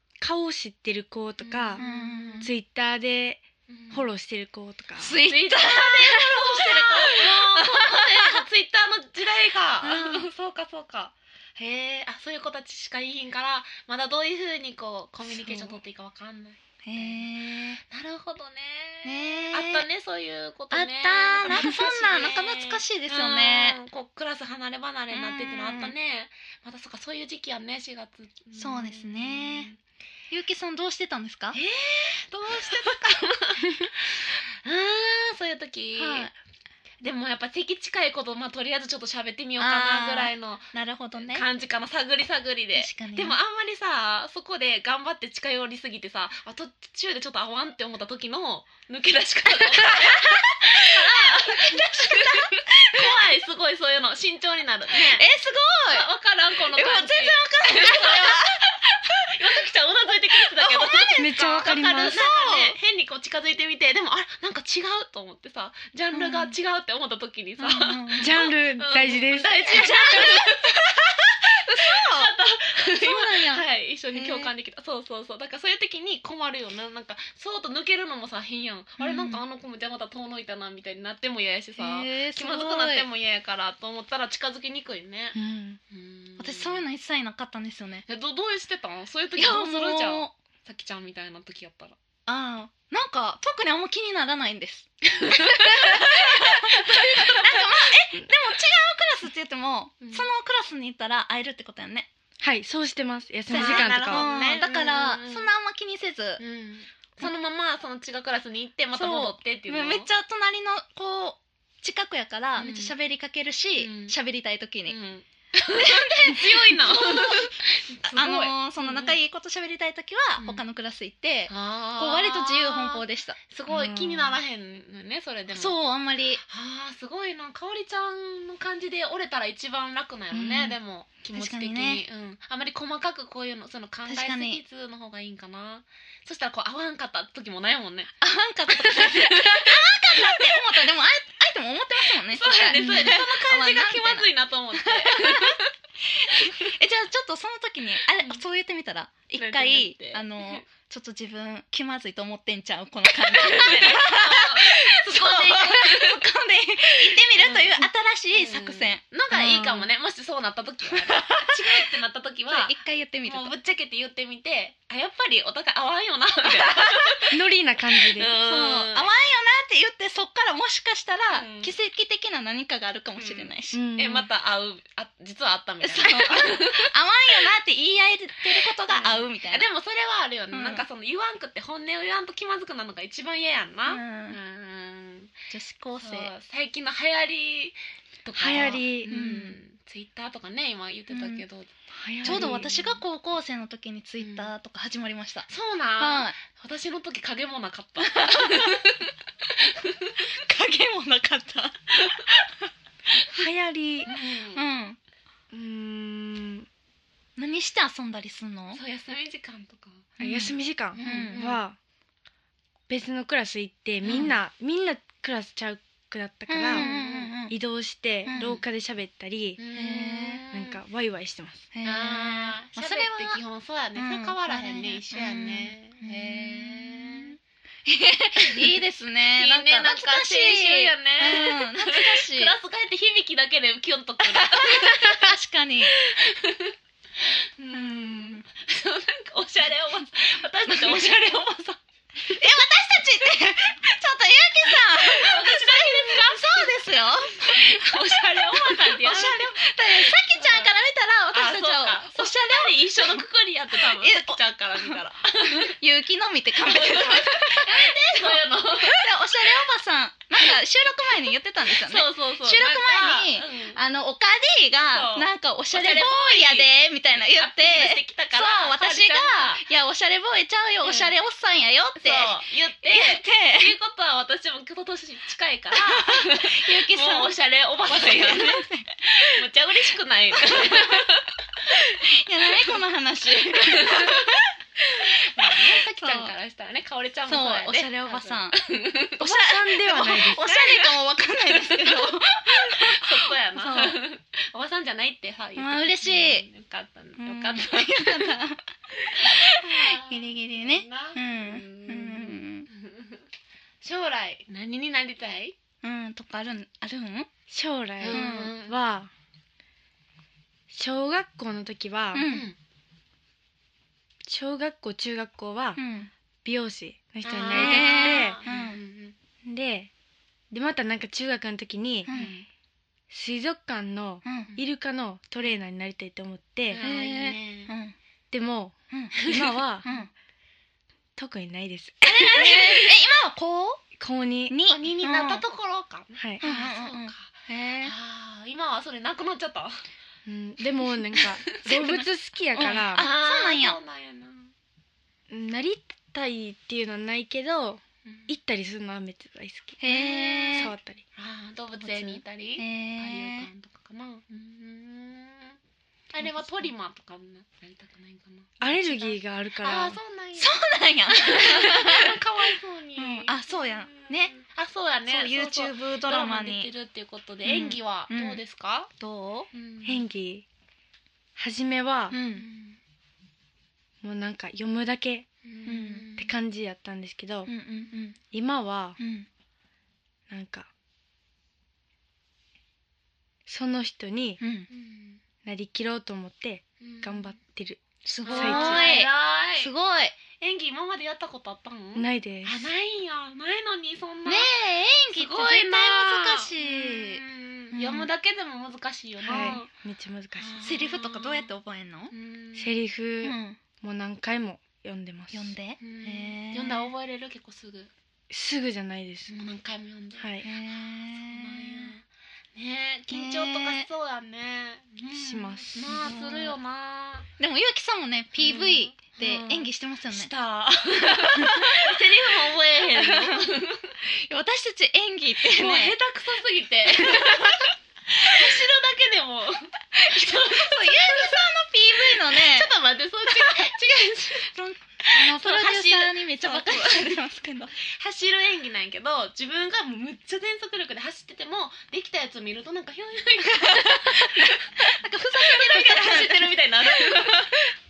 顔を知ってる子とか、うんツイッターでうんフォローしてる子とか、ツイッターでフォローしてる子もうツイッターの時代がそうかそうかへえあそういう子たちしかいいひんからまだどういうふうにこうコミュニケーション取っていいかわかんないへえねなるほどねえあったねそういうことあっねたなんかそんなんなんか懐懐かかしいねしいですよねうんこうクラス離れ離れになってってのあったねまたそっかそういう時期やね4月んそうですねゆうきさんどうしてたんですかえどうしてたか なうーんそういう時、はでもやっぱ席近いことまあとりあえずちょっと喋ってみようかあーなぐらいのなるほどね感じかな探り探りで。確かにでもあんまりさそこで頑張って近寄りすぎてさあ途中でちょっと合わんって思った時の抜け出し方怖いすごいそういうの慎重になるねえすごいわからんこの感じえわ全然わからん それは岩崎ちゃんうなずいてくれてたけど めっちゃわかりまわすかるなんかね変にこう近づいてみてでもあれなんか違うと思ってさジャンルが違うって思った時に さ、うんうんうんジャンル大事です、大事じゃんそうなんやはい一緒に共感できた、そうそうそうだからそういう時に困るよななんかそうと抜けるのもさ変やん、あれなんかあの子も邪魔だ遠のいたなみたいになっても嫌やしさへえす気ごいまずくなっても嫌やからと思ったら近づきにくいねう、ん、うん私そういうの一切なかったんですよねえどどうしてたんそういう時どうするじゃんうさきちゃんみたいな時やったらああなんか特にあんま気にならないんです なんかまあえでも違うクラスって言っても、うんそのクラスに行ったら会えるってことやねはいそうしてます休みあー時間となるほどかねうんだから、うんうんうんそんなあんま気にせず、うんそのままその違うクラスに行ってまた戻ってっていうのめっちゃ隣の子近くやから、うんめっちゃ喋りかけるしうん喋、りたい時に、 うん、強いなああののーその仲いい子と喋りたい時は、うん他のクラス行って、ここう割と自由奔放ででしたすごい気にならへんのねそれでもうそうあんまりあーすごいなかおりちゃんの感じで折れたら一番楽なよね、うんでも気持ち的に確かにねうん、あまり細かくこういうのその考え確かすにぎずの方がいいんかなそしたらこう合わんかった時もないもんねあなんかとかあなんかって思ったらでもあ相手も思ってますもんねそうやね絶そう対やねその感じが合わんな気まずいなと 思ってえじゃあちょっとその時にあれうんそう言ってみたら一なん回てあのちょっと自分気まずいと思ってんちゃうこの感じ突っそこで込んで行ってみるという新しい作戦、のがいいかもねもしそうなった時 はね違うってなった時それは一回言ってみるともうぶっちゃけて言ってみてあやっぱりお互い合わんよなみたいノリな感じで、なそう合わんよなって言ってそっからもしかしたらうん奇跡的な何かがあるかもしれないし、うんえまた会うあ実は会ったみたいそうな合わんよなって言い合えてることが合うみたい あな、でもそれはあるよね、うんなんかその言わんくって本音を言わんと気まずくなるのが一番嫌やんなううんん女子高生そう最近の流行りとか流行りうんツイッターとかね今言ってたけど、ちょうど私が高校生の時にツイッターとか始まりました、そうなん、はい、私の時影もなかった 影もなかった。流行りうんうん。うーん何して遊んだりすんの？そう休み時間とかうん休み時間んうは別のクラス行ってみんな、みんなクラスちゃうくなったから、うんうんうん移動してうん廊下で喋ったりう、へんなんかワイワイして ます、へーあーまあ喋それはって基本そうやね、うんそれ変わらへんね、うん一緒やね、うんへえいいです ね。なんか懐かしい。よね。うん、懐かしいク。ラス帰って響きだけでキュンとくる。確かに。うん。そうなんかおしゃれおばさん。私たちおしゃれおばさん。私たちってちょっとゆうきさん、私だけですか？そうですよ。おしゃれおばさんってやおしゃれ。さきちゃんから見たらあ私たちはおそうかしゃれ。れ一緒のくくりやって多分。ええ、ちゃんから見たら。ゆうきのみって考えてます。 そういうの。おしゃれおばさん。なんか収録前に言ってたんですよねそうそうそう収録前になんかうんあのおかりそがうなんかおしゃれボーイやでみたいな言っアピールしててきたそからう私があ「いやおしゃれボーイちゃうようんおしゃれおっさんやよ」っちてゃんがそう言って言っってていうことは私も今年近いか らゆうきさんもうおしゃれおばさんや ねむっちゃ嬉しくないまいや何この話あねさきちゃんからしたらねかおりちゃんもそそうやうでおしゃれおばさんおばさんではないですおおしゃれかもわかんないですけどそこやなそおばさんじゃないってさ言ってまあ嬉しいうんよかったよ うんかったよかった ギリギリねなうんううん将来何になりたいうんとかあるんあるん将来うんは小学校の時は、うん小学校中学校はうん美容師の人になりたあくうーてででまたなんか中学の時にうん水族館のうんイルカのトレーナーになりたいと思って、あーいいねうんでもうん今はうん特にないですあこ高2うにあにになったところかはい、あうーんうんうんそうかへえあー今はそれなくなっちゃったうん、で もなんか動物好きやからあ、そうなんやそうなんやななりたいっていうのはないけどうん行ったりするのはめっちゃ大好きへえ触ったりあー動物園にいたり海へ遊え館とかかなうんあれはトリマーとかになりたくないんかなアレルギーがあるからあーそうなんやそうなんや かわいそうに、うんあそうやねあそうやねそうそうそう YouTube ドドララママに出にてるっていうことで、うん演技はどうですか、どうん演技初めはうううんんもうなんか読むだけううんんって感じやったんですけど、うんうん今はうんなんかその人にうんうんなりきろうと思ってうん頑張ってる、すごいすごい最近偉いすごい演技今までやったことあったのいないですあないんやないのにそんなねえ演技ってすごい絶対な難しいうんうん読むだけでも難しいよな、はいめっちゃ難しいセリフとかどうやって覚えんのうんセリフうんもう何回も読んでます読んでうんへー読んだら覚えれる結構すぐすぐじゃないです、もう何回も読んで、はいへえなんやねえ緊張とかしそうやね、うんしますなあするよなでもゆうきさんもね PV で演技してますよね たセリフも覚えへんの私たち演技って もう下手ねくそすぎて 走るだけでも そうゆうきさんの PV のねちょっと待ってそっ ち違うあのプロデューサーにめっちゃバカにされてますけど走る演技なんやけど自分がもうむっちゃ全速力で走っててもできたやつ見るとなんかひょんひょんひょんなんかふざけてるみたいな走ってるみたいにな